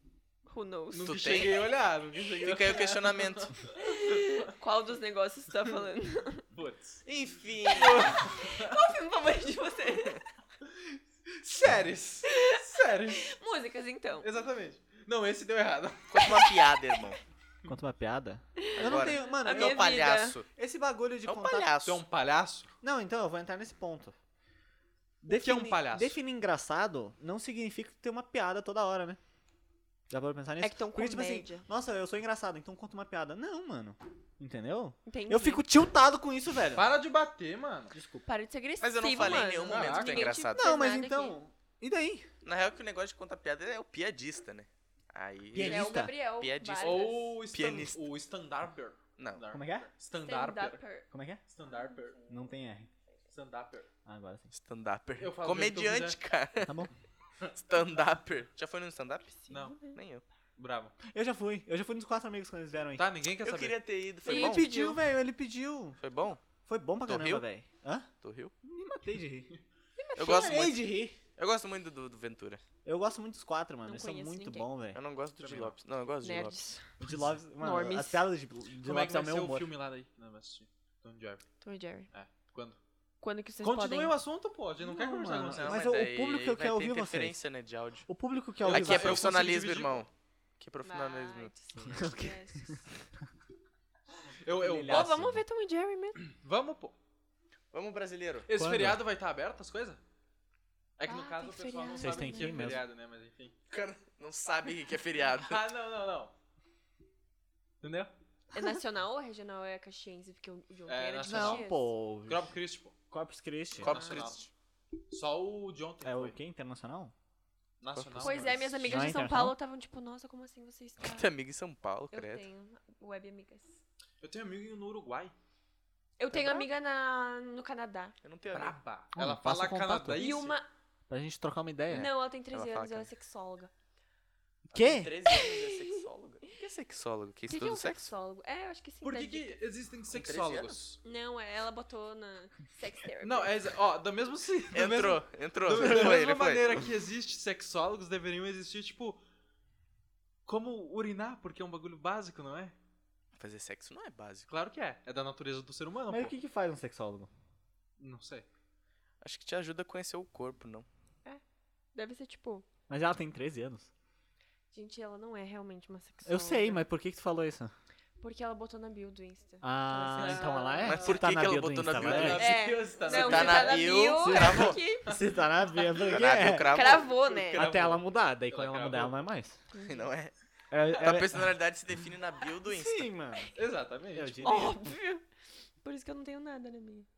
Who knows? nunca tem? cheguei a olhar, nunca Fica cheguei aí o a olhar. questionamento. Qual dos negócios você tá falando? Putz. Enfim. Qual o filme favorito um de você? Séries. Séries. Músicas, então. Exatamente. Não, esse deu errado. Conta uma piada, irmão. Conta uma piada. Eu não Agora. tenho. Mano, A Tu eu- é minha um vida. palhaço. esse bagulho de É um contar. palhaço. Tu é um palhaço? Não, então eu vou entrar nesse ponto. O que é um Defini- palhaço? Definir engraçado não significa ter uma piada toda hora, né? Já parou pra pensar nisso? É que tão Porque, tipo assim, comédia. nossa, eu sou engraçado, então conta uma piada. Não, mano. Entendeu? Entendi. Eu fico tiltado com isso, velho. Para de bater, mano. Desculpa. Para de ser agressivo, Mas eu não falei em mano. nenhum momento que tu ah, é Ninguém te engraçado. fez Não, mas nada aqui. então. E daí? um, Na real, que o negócio de contar piada é o piadista, né? Aí. Ele é o Pianista. Gabriel. Piadista. Vargas. Ou o stand- Pianista. o stand-upper. Não. Como é que é? Stand-upper. Stand-upper. Como é que é? Stand-upper. Não tem R. Stand-upper. Ah, agora sim. Stand-upper. Eu falo o jeito que eu Comediante, cara. Tá bom. Stand-upper. Já foi no stand-up? Não, Uhum. Nem eu. bravo. Eu já fui. Eu já fui nos quatro amigos quando eles vieram aí. Tá, ninguém quer Eu saber. queria ter ido. Foi Sim. bom? Ele Bom. pediu, velho. Ele pediu. Foi bom? Foi bom pra Tu caramba, riu? velho. Hã? Tu riu? Me matei de rir. Eu gosto Chorei muito. de rir. Eu gosto muito do, do Ventura. Eu gosto muito dos quatro, mano. Não Eles são conheço muito ninguém. bons, velho. Eu não gosto do Também G. não. Lopes. Não, eu gosto do G. Lopes. Nerds. O de Lopes, mano, Normies. as piadas de, de Como é que Lopes é vai o meu ser o humor. filme lá daí? Não, vai assistir. Tom e Jerry. Tom e Jerry. É. Quando? Quando que vocês Continue podem... o assunto, pô. A gente não, quer Não, conversar mano. com você. Mas mas o- o daí público que vai eu quero ter ouvir vocês. interferência, né, de áudio. O público que Eu ouve Aqui é consigo vai- profissionalismo, dividir, irmão. Aqui é Vai, profissionalismo. sim, yes. Eu, eu Ele Pô, gosto. acha- vamos ver Tom e Jerry mesmo. Vamos, pô. Vamos, brasileiro. Esse Quando? feriado vai estar aberto as coisas? É que no Ah, caso o tem pessoal feriado. não Vocês sabe têm que é que ir mesmo. feriado, né? Mas enfim. Cara, não sabe que é feriado. Ah, não, não, não. Entendeu? É nacional ou regional é caxiense? Porque o John É, era de nacional. Não, Caxias. pô. Corpus Christi, pô. Corpus Christi. Corpus Nacional. Christi. Só o de ontem. É foi. o quê? Internacional? Nacional. Pois é, minhas amigas Já de São internacional? Paulo estavam tipo, nossa, como assim você está? Tem amigo em São Paulo, Eu credo. tenho web amigas. Eu tenho amigo no Uruguai. Eu tenho amiga na, no Canadá. Eu não tenho amigo. Braba. Hum, Ela passa fala o contato. canadense. E uma... Pra gente trocar uma ideia. Não, ela tem 13 Ela fala anos, ela é canadense. sexóloga. Tem Quê? 13 anos é sexóloga. O que é sexóloga? Que O que, que é estuda um o sexo? sexólogo? É, eu acho que sim. Por deve que, que ter. existem treze sexólogos? Não, é- ela botou na sex therapy. Não, é, exa- ó, da mesma... se- da mesma- Entrou, entrou. Da Ele foi, mesma ele foi. maneira que existe sexólogos, deveriam existir, tipo. Como urinar, porque é um bagulho básico, não é? Fazer sexo não é básico. Claro que é. É da natureza do ser humano, Mas pô. o que, que faz um sexólogo? Não sei. Acho que te ajuda a conhecer o corpo, não. Deve ser tipo... Mas ela tem 13 anos. Gente, ela não é realmente uma sexóloga. Eu sei, mas por que, que tu falou isso? Porque ela botou na bio do Insta. Ah, Ah, então ela é? Mas por Você tá que na que ela bio do botou na Insta, bio ela do é? Insta? É. Deus, tá não, tá se na bio, bio, você travou. que Você tá na bio, por quê? Caralho, eu cravo. cravou, né? Cravou. Até ela mudar, daí quando Ela ela mudar, ela gravou. não é mais. Não é. É, A é- personalidade se define na bio do Insta. Sim, mano. Exatamente. Eu Tipo, diria. Óbvio. Por isso que eu não tenho nada na minha.